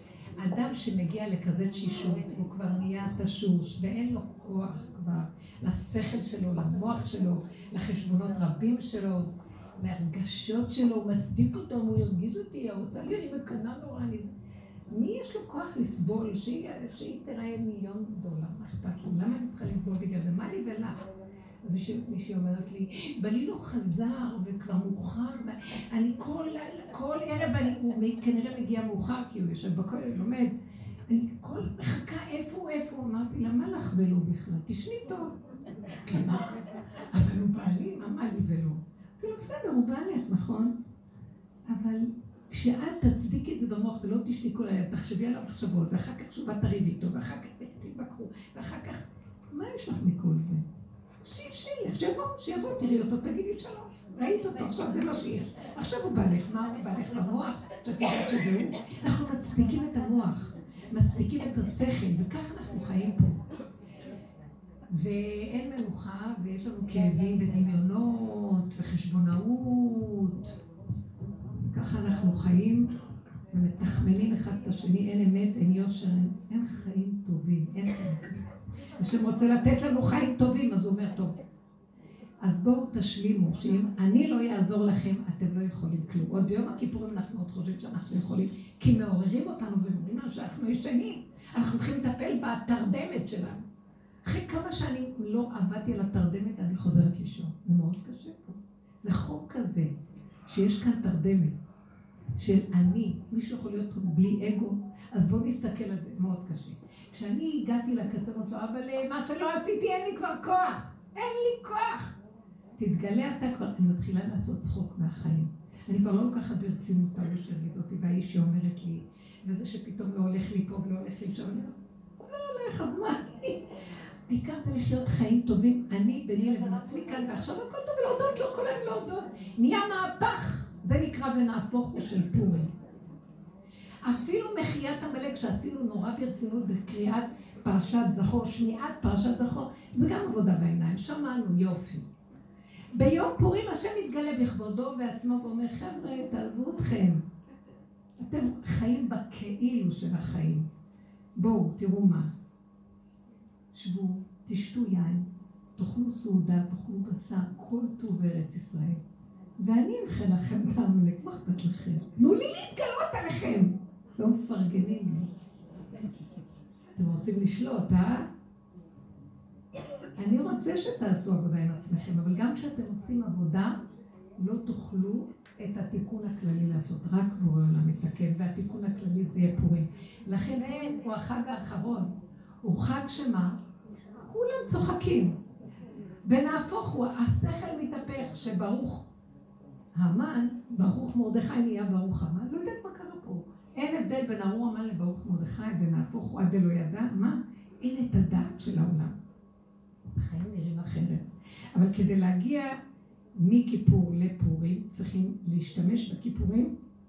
אדם שמגיע לכזה תשישות, הוא כבר נהיה תשוש, ואין לו כוח כבר לשכל שלו, למוח שלו, לחשבונות רבים שלו, להרגשות שלו, הוא מצדיק אותם, הוא הרגיז אותי, הוא עושה לי, אני מקנאה נורא, אני... מי יש לו כוח לסבול? שהיא, שהיא תראה מיליון דולר, מה אכפת מישהי אומרת לי, בני לא חזר וכבר מאוחר, אני כל, כל ערב, אני, הוא כנראה מגיע מאוחר כי הוא יושב בכולל, לומד. אני כל מחכה, איפה הוא, איפה הוא? אמרתי לה, מה לך ולא בכלל? תשני טוב. אבל הוא בעלי, מה לי ולא? בסדר, הוא בעלך, נכון? אבל כשאת תצדיקי את זה במוח ולא תשתי כל היום, תחשבי עליו מחשבות, ואחר כך שובה תריב איתו, ואחר כך תתווכחו, ואחר כך, מה יש לך מכל זה? שילך, שיבוא, שיבוא, תראי אותו, תגידי שלום. ראית אותו, עכשיו זה מה שיש. עכשיו הוא בא לך, מה הוא בא לך במוח? שאת יודעת שזה הוא. אנחנו מצדיקים את המוח, מצדיקים את השכל, וככה אנחנו חיים פה. ואין מנוחה, ויש לנו כאבים ודמיונות, וחשבונאות. ככה אנחנו חיים ומתחמנים אחד את השני, אין אמת, אין יושר, אין חיים טובים, אין חיים. השם רוצה לתת לנו חיים טובים, אז הוא אומר, טוב. אז בואו תשלימו, שאם אני לא אעזור לכם, אתם לא יכולים כלום. עוד ביום הכיפורים אנחנו עוד חושבים שאנחנו יכולים, כי מעוררים אותנו ואומרים לנו שאנחנו ישנים. אנחנו צריכים לטפל בתרדמת שלנו. אחרי כמה שאני לא עבדתי על התרדמת, אני חוזרת לישון. זה מאוד קשה פה. זה חוק כזה, שיש כאן תרדמת. של אני, מישהו יכול להיות בלי אגו, אז בואו נסתכל על זה, מאוד קשה. כשאני הגעתי לקצה, אמרתי לו, אבל אה, מה שלא עשיתי, אין לי כבר כוח, אין לי כוח. תתגלה אתה כבר, אני מתחילה לעשות צחוק מהחיים. אני כבר לא לוקחת ברצינות ההוא של זאתי, והאיש שאומרת לי, וזה שפתאום לא הולך לי פה ולא הולך לי שם, לא הולך, אז מה אני? העיקר זה לחיות חיים טובים, אני ביני לבין עצמי כאן, ועכשיו הכל טוב, ולהודות לו, כל היום להודות. נהיה מהפך, זה נקרא ונהפוך הוא של פורים. אפילו מחיית עמלק שעשינו נורא ברצינות בקריאת פרשת זכור, שמיעת פרשת זכור, זה גם עבודה בעיניים, שמענו, יופי. ביום פורים השם מתגלה בכבודו ועצמו ואומר, חבר'ה, תעזבו אתכם. אתם חיים בכאילו של החיים. בואו, תראו מה. שבו, תשתו יין, תאכלו סעודה, תאכלו בשר, כל טוב ארץ ישראל. ואני אמחה לכם את העמלק, מה אכפת לכם? תנו לי להתגלות עליכם. לא מפרגנים לי. אתם רוצים לשלוט, אה? אני רוצה שתעשו עבודה עם עצמכם, אבל גם כשאתם עושים עבודה, לא תוכלו את התיקון הכללי לעשות, רק בורא עולם מתקן, והתיקון הכללי זה יהיה פורים. לכן אין, הוא החג האחרון, הוא חג שמה? כולם צוחקים. ונהפוך הוא, השכל מתהפך, שברוך המן, ברוך מרדכי נהיה ברוך המן, לא יודעת מה קרה פה. אין הבדל בין ארור המן לברוך מרדכי, ונהפוך הוא עד דלא ידע, מה? אין את הדעת של העולם. החיים נראים אחרת. אבל כדי להגיע מכיפור לפורים, צריכים להשתמש בכיפורים